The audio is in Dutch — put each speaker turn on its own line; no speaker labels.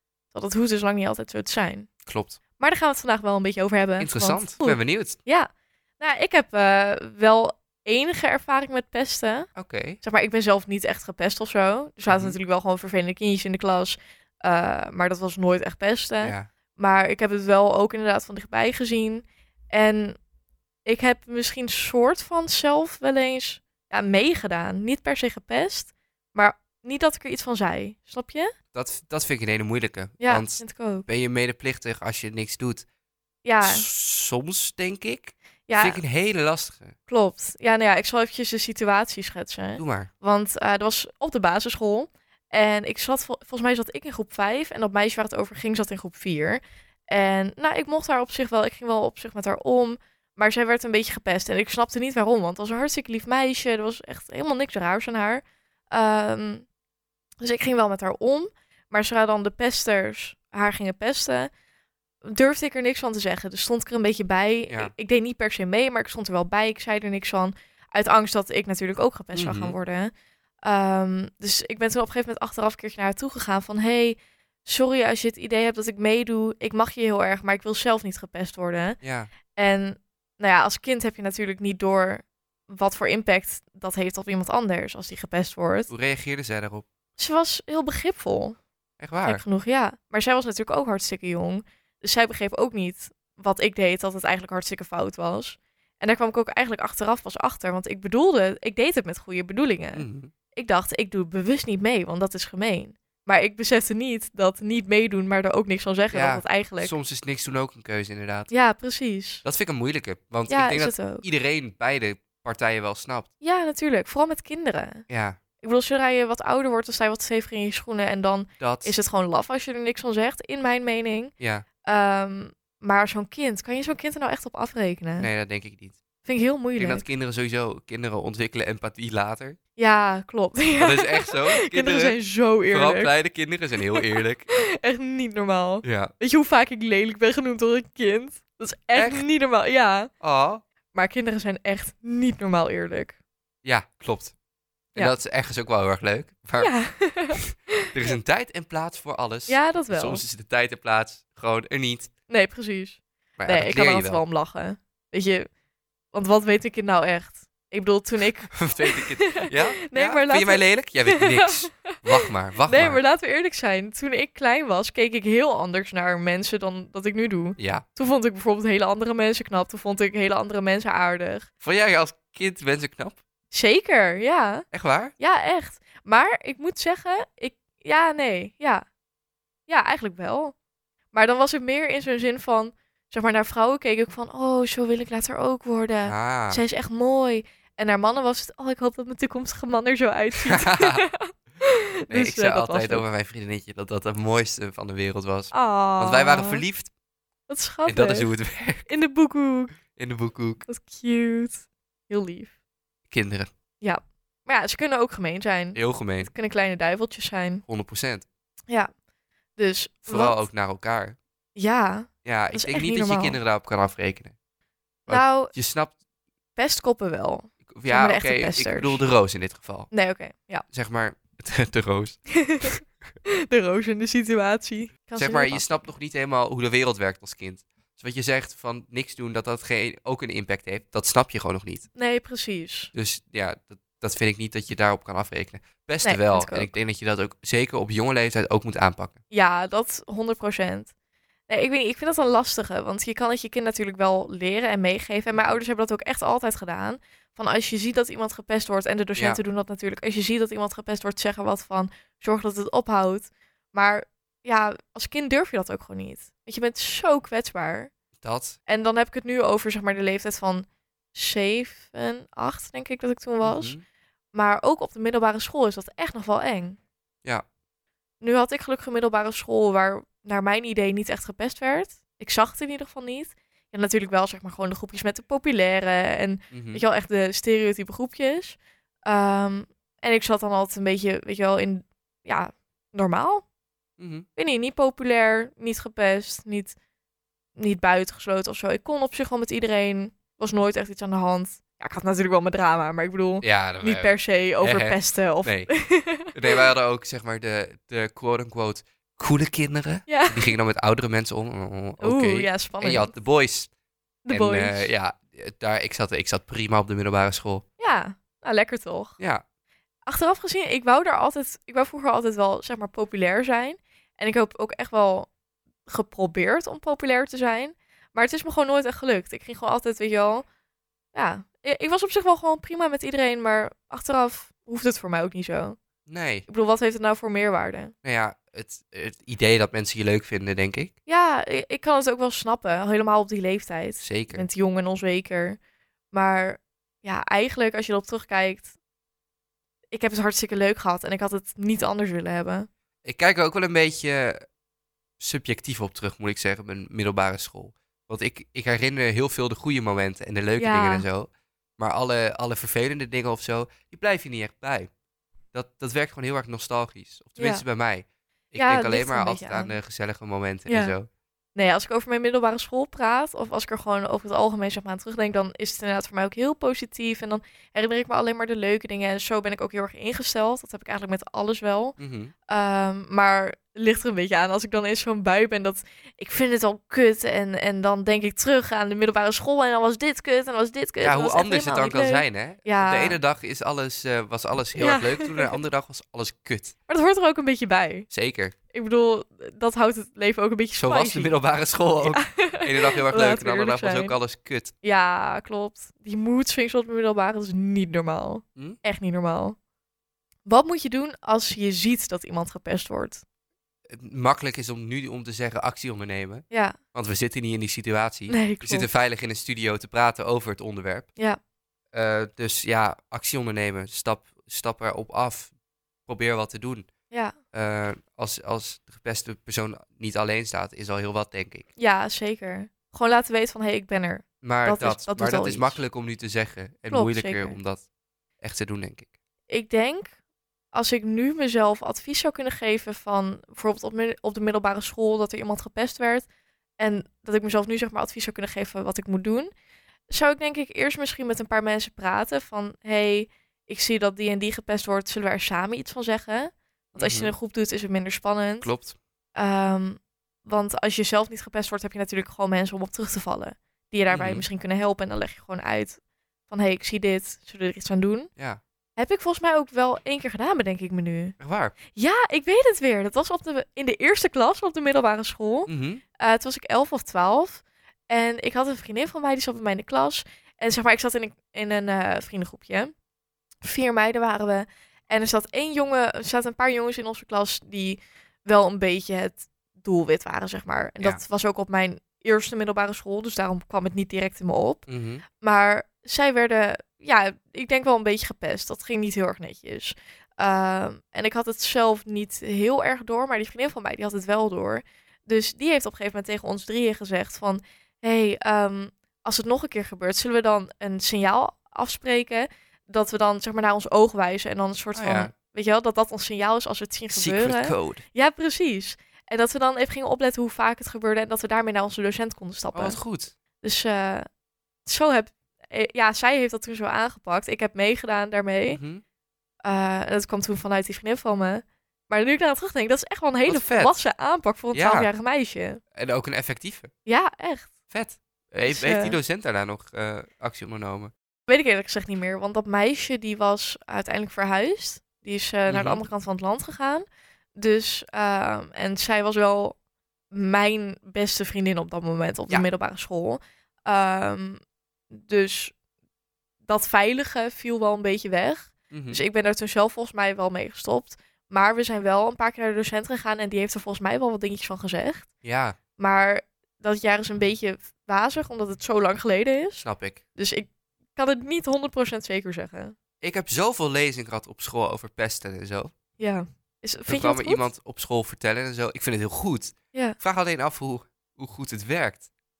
Dat het hoeft dus lang niet altijd zo te zijn.
Klopt.
Maar daar gaan we het vandaag wel een beetje over hebben.
Interessant.
want-
Ik ben benieuwd.
ja. Nou, ik heb eh, wel enige ervaring met pesten.
Oké.
zeg maar, ik ben zelf niet echt gepest of zo. Er zaten
Mhm.
natuurlijk wel gewoon vervelende kindjes in de klas. eh, maar dat was nooit echt pesten.
Ja.
Maar ik heb het wel ook inderdaad van dichtbij gezien. En ik heb misschien soort van zelf wel eens ja, meegedaan. Niet per se gepest, maar niet dat ik er iets van zei. Snap je?
Dat, dat vind ik een hele moeilijke.
Ja,
Want
vind ik ook.
ben je medeplichtig als je niks doet?
Ja,
S- Soms, denk ik.
ja
Vind ik een hele lastige.
klopt. Ja, nou ja, ik zal eventjes de situatie schetsen.
Doe maar.
Want eh dat was op de basisschool. En ik zat, vol- volgens mij zat ik in groep 5 en dat meisje waar het over ging zat in groep 4. En nou, ik mocht haar op zich wel, ik ging wel op zich met haar om. Maar zij werd een beetje gepest en ik snapte niet waarom. Want het was een hartstikke lief meisje, er was echt helemaal niks raars aan haar. Ehm, dus ik ging wel met haar om. Maar zodra dan de pesters haar gingen pesten, durfde ik er niks van te zeggen. Dus stond ik er een beetje bij.
Ja.
Ik, ik deed niet per se mee, maar ik stond er wel bij. Ik zei er niks van. Uit angst dat ik natuurlijk ook gepest zou
Mhm.
gaan worden. Ehm, dus ik ben toen op een gegeven moment achteraf een keertje naar haar toe gegaan van... Hey, sorry als je het idee hebt dat ik meedoe. Ik mag je heel erg, maar ik wil zelf niet gepest worden.
Ja.
En nou ja, als kind heb je natuurlijk niet door wat voor impact dat heeft op iemand anders als die gepest wordt.
Hoe reageerde zij daarop?
Ze was heel begripvol,
Echt
gek
waar?
genoeg, ja. Maar zij was natuurlijk ook hartstikke jong. Dus zij begreep ook niet wat ik deed, dat het eigenlijk hartstikke fout was. En daar kwam ik ook eigenlijk achteraf pas achter, want ik bedoelde, ik deed het met goede bedoelingen.
Mhm.
Ik dacht, ik doe bewust niet mee, want dat is gemeen. Maar ik besefte niet dat niet meedoen, maar er ook niks van zeggen,
Ja,
dat het eigenlijk...
Soms is niks doen ook een keuze, inderdaad.
Ja, precies.
Dat vind ik een moeilijke. Want
Ja,
ik denk
is
dat
het ook.
iedereen beide partijen wel snapt.
Ja, natuurlijk. Vooral met kinderen.
Ja,
Ik bedoel, zodra je wat ouder wordt, dan sta je wat steviger in je schoenen. En dan
dat.
is het gewoon laf als je er niks van zegt, in mijn mening.
Ja,
Ehm, maar zo'n kind, kan je zo'n kind er nou echt op afrekenen?
nee, dat denk ik niet.
Vind ik heel
Ik
moeilijk.
denk dat kinderen sowieso, kinderen ontwikkelen empathie later.
Ja, klopt. Ja.
Dat is echt zo.
Kinderen zijn zo
vooral
eerlijk.
kleine kinderen, zijn heel eerlijk.
Echt niet normaal.
Ja.
Weet je hoe vaak ik lelijk ben genoemd door een kind? Dat is echt,
Echt?
niet normaal. Ja.
Ah.
Maar kinderen zijn echt niet normaal eerlijk.
Ja, klopt. En
Ja.
dat is ergens ook wel heel erg leuk. Maar
Ja,
er is een tijd en plaats voor alles.
ja dat
En
wel.
Soms is de tijd en plaats gewoon er niet.
Nee, precies.
Maar ja,
nee,
dat
ik kan er
leer je
altijd wel
wel.
om lachen. Weet je, want wat weet ik het nou echt? Ik bedoel, toen ik...
Of weet ik het. Ja?
Nee,
Ja?
maar
Vind
laten
je mij
we-
lelijk? Jij weet niks. Wacht maar, wacht
nee,
maar.
maar laten we eerlijk zijn. Toen ik klein was, keek ik heel anders naar mensen dan dat ik nu doe.
Ja.
Toen vond ik bijvoorbeeld hele andere mensen knap. Toen vond ik hele andere mensen aardig.
Vond jij als kind mensen knap?
Zeker, ja.
Echt waar?
Ja, echt. Maar ik moet zeggen, ik... Ja, nee, ja. Ja, eigenlijk wel. Maar dan was het meer in zo'n zin van... Zeg maar, naar vrouwen keek ik van... Oh, zo wil ik later ook worden.
Ah.
Zij is echt mooi. En naar mannen was het... Oh, ik hoop dat mijn toekomstige man er zo uitziet.
Nee, ik
Dus, eh,
zei
dat was het.
altijd over mijn vriendinnetje dat dat het mooiste van de wereld was.
Ah,
Want wij waren verliefd
Wat
en
schattig.
dat is hoe het werkt
In de boekhoek.
in de boekhoek.
Wat cute. Heel lief.
Kinderen,
Maar ja, ze kunnen ook gemeen zijn.
heel gemeen,
Het kunnen kleine duiveltjes zijn.
100%.
Ja. Dus
Vooral
wat-
ook naar elkaar.
Ja.
Ja, ik
is
denk
echt
niet
niet
dat je
normaal.
kinderen daarop kan afrekenen. Wat?
Nou,
Je snapt,
pestkoppen wel.
ja,
de
oké,
echte
ik
pesters.
bedoel de roos in dit geval.
Nee, oké. Ja.
Zeg maar, de roos.
de roos in de situatie. Kan
Zeg
ze
maar,
heel
je
af-
snapt nog niet helemaal hoe de wereld werkt als kind. Dus wat je zegt van niks doen, dat dat geen, ook een impact heeft, dat snap je gewoon nog niet.
Nee, precies.
Dus ja, dat, dat vind ik niet dat je daarop kan afrekenen. Best
Nee,
wel.
vind ik
en
ook.
ik denk dat je dat ook zeker op jonge leeftijd ook moet aanpakken.
Ja, dat 100%. Nee, ik, weet niet, ik vind dat een lastige, want je kan het je kind natuurlijk wel leren en meegeven. En mijn ouders hebben dat ook echt altijd gedaan. Van als je ziet dat iemand gepest wordt, en de docenten doen dat natuurlijk. Als je ziet dat iemand gepest wordt, zeg er wat van. Zorg dat het ophoudt. Maar ja, als kind durf je dat ook gewoon niet. Want je bent zo kwetsbaar.
Dat
En dan heb ik het nu over zeg maar de leeftijd van 7, 8 denk ik dat ik toen was.
Mhm.
Maar ook op de middelbare school is dat echt nog wel eng.
Ja.
Nu had ik gelukkig een middelbare school waar naar mijn idee niet echt gepest werd. Ik zag het in ieder geval niet. Ja, natuurlijk wel zeg maar gewoon de groepjes met de populaire en
Mhm.
weet je wel echt de stereotype groepjes. Ehm, en ik zat dan altijd een beetje, weet je wel, in ja, normaal.
Mhm.
Ik weet niet, niet populair, niet gepest, niet, niet buitengesloten of zo. Ik kon op zich wel met iedereen, was nooit echt iets aan de hand. Ja, ik had natuurlijk wel mijn drama, maar ik bedoel,
Ja, dat
niet per se over
hè, hè.
pesten of...
Nee. Nee, wij hadden ook zeg maar de, de quote-unquote coole kinderen.
ja.
Die gingen dan met oudere mensen om. Oh, Oké.
Oeh, ja,
En
spannend.
je had de boys.
de
en,
boys.
eh,
ja.
ja, daar, ik, zat, ik zat prima op de middelbare school.
nou lekker toch.
Ja,
Achteraf gezien, ik wou daar altijd... Ik wou vroeger altijd wel, zeg maar, populair zijn. En ik heb ook echt wel geprobeerd om populair te zijn. Maar het is me gewoon nooit echt gelukt. Ik ging gewoon altijd, weet je wel... Ja, i- ik was op zich wel gewoon prima met iedereen. Maar achteraf hoeft het voor mij ook niet zo.
nee.
Ik bedoel, wat heeft het nou voor meerwaarde?
Nou ja, het, het idee dat mensen je leuk vinden, denk ik.
Ja, i- ik kan het ook wel snappen. Helemaal op die leeftijd.
Zeker.
Je bent jong en onzeker. Maar ja, eigenlijk als je erop terugkijkt, ik heb het hartstikke leuk gehad en ik had het niet anders willen hebben.
Ik kijk er ook wel een beetje subjectief op terug, moet ik zeggen, mijn middelbare school. Want ik, ik herinner heel veel de goede momenten en de leuke
Ja.
dingen en zo. Maar alle, alle vervelende dingen of zo, die blijf je niet echt bij. Dat, dat werkt gewoon heel erg nostalgisch. Of tenminste bij mij. Ik
Ja, het
denk alleen
ligt er
maar
een beetje
altijd aan.
aan.
de gezellige momenten
Ja.
en zo.
Nee, als ik over mijn middelbare school praat, of als ik er gewoon over het algemeen zeg maar aan terugdenk, dan is het inderdaad voor mij ook heel positief. En dan herinner ik me alleen maar de leuke dingen. En zo ben ik ook heel erg ingesteld. Dat heb ik eigenlijk met alles wel.
Mhm.
Ehm, maar het ligt er een beetje aan als ik dan eens zo'n bui ben dat ik vind het al kut. En, en dan denk ik terug aan de middelbare school en dan was dit kut en dan was dit kut.
Ja,
en dan
hoe
was echt
anders het dan
helemaal
kan
niet leuk.
zijn, hè?
Ja.
Op de ene dag is alles, eh, was alles heel
Ja.
erg leuk toen, en de andere dag was alles kut.
Maar dat hoort er ook een beetje bij.
Zeker.
Ik bedoel, dat houdt het leven ook een beetje
Zo
spicy.
was de middelbare school ook. De ene dag heel erg
Laten
leuk, en
we
de andere dag
eerlijk
was
zijn.
ook alles kut.
Ja, klopt. Die mood swings op de middelbare dat is niet normaal.
Hm?
Echt niet normaal. Wat moet je doen als je ziet dat iemand gepest wordt?
Het Makkelijk is om nu om te zeggen actie ondernemen,
Ja,
want we zitten niet in die situatie.
nee,
we
klopt.
zitten veilig in een studio te praten over het onderwerp.
Ja.
Eh, dus ja, actie ondernemen, stap, stap erop af, probeer wat te doen.
ja.
Eh, als, als de gepeste persoon niet alleen staat, is al heel wat, denk ik.
ja, zeker. Gewoon laten weten van, hé, hey, ik ben er.
Maar
Dat
dat,
is- dat doet
maar dat
al
is
iets.
makkelijk om nu te zeggen. En
Klopt,
moeilijker
zeker.
om dat echt te doen, denk ik.
ik denk, als ik nu mezelf advies zou kunnen geven van bijvoorbeeld op, mi- op de middelbare school dat er iemand gepest werd. En dat ik mezelf nu zeg maar advies zou kunnen geven van wat ik moet doen. Zou ik denk ik eerst misschien met een paar mensen praten van hey, ik zie dat die en die gepest wordt, zullen we er samen iets van zeggen? Want als je het in
Mhm.
een groep doet, is het minder spannend.
Klopt.
Ehm, want als je zelf niet gepest wordt, heb je natuurlijk gewoon mensen om op terug te vallen. Die je daarbij
Mhm.
misschien kunnen helpen. En dan leg je gewoon uit van, hé, hey, ik zie dit. Zullen we er iets aan doen?
Ja,
Heb ik volgens mij ook wel één keer gedaan, bedenk ik me nu.
echt waar.
Ja, ik weet het weer. Dat was op de, in de eerste klas op de middelbare school.
Mhm.
Eh, toen was ik 11 of 12. En ik had een vriendin van mij, die zat bij mij in de klas. En zeg maar, ik zat in een, in een eh, vriendengroepje. Vier meiden waren we. En er zat één jongen, er zaten een paar jongens in onze klas die wel een beetje het doelwit waren, zeg maar. En
Ja.
dat was ook op mijn eerste middelbare school, dus daarom kwam het niet direct in me op.
Mhm.
Maar zij werden, ja, ik denk wel een beetje gepest. Dat ging niet heel erg netjes. Ehm, en ik had het zelf niet heel erg door, maar die vriendin van mij die had het wel door. Dus die heeft op een gegeven moment tegen ons drieën gezegd van... hey, ehm, als het nog een keer gebeurt, zullen we dan een signaal afspreken... dat we dan zeg maar naar ons oog wijzen en dan een soort
Oh
van...
ja.
weet je wel, dat dat ons signaal is als we het zien gebeuren.
Secret code.
Ja, precies. En dat we dan even gingen opletten hoe vaak het gebeurde... en dat we daarmee naar onze docent konden
Oh,
stappen.
wat goed.
Dus eh, zo heb... eh, Ja, zij heeft dat toen zo aangepakt. Ik heb meegedaan daarmee.
Mhm.
Eh, en dat kwam toen vanuit die vriendin van me. Maar nu ik daar aan terugdenk, dat is echt wel een hele
Wat vet.
volwassen aanpak voor een
Ja.
12-jarige meisje.
En ook een effectieve.
Ja, echt.
Vet. Heeft,
Dus,
heeft die
eh,
docent daarna nog eh, actie ondernomen?
Weet ik eerlijk gezegd niet meer, want dat meisje die was uiteindelijk verhuisd. Die is eh, naar
Mhm.
de andere kant van het land gegaan. Dus, ehm, en zij was wel mijn beste vriendin op dat moment op de
Ja.
middelbare school. Ehm, dus dat veilige viel wel een beetje weg.
Mhm.
Dus ik ben daar toen zelf volgens mij wel mee gestopt. Maar we zijn wel een paar keer naar de docent gegaan en die heeft er volgens mij wel wat dingetjes van gezegd.
Ja,
Maar dat jaar is een beetje wazig, omdat het zo lang geleden is.
snap ik.
Dus ik kan het niet 100% zeker zeggen.
Ik heb zoveel lezingen gehad op school over pesten en zo.
Ja. Is,
Dan
vind je
kwam
dat
me
goed?
iemand op school vertellen en zo. Ik vind het heel goed.
Ja.
Ik vraag alleen af hoe, hoe goed het werkt.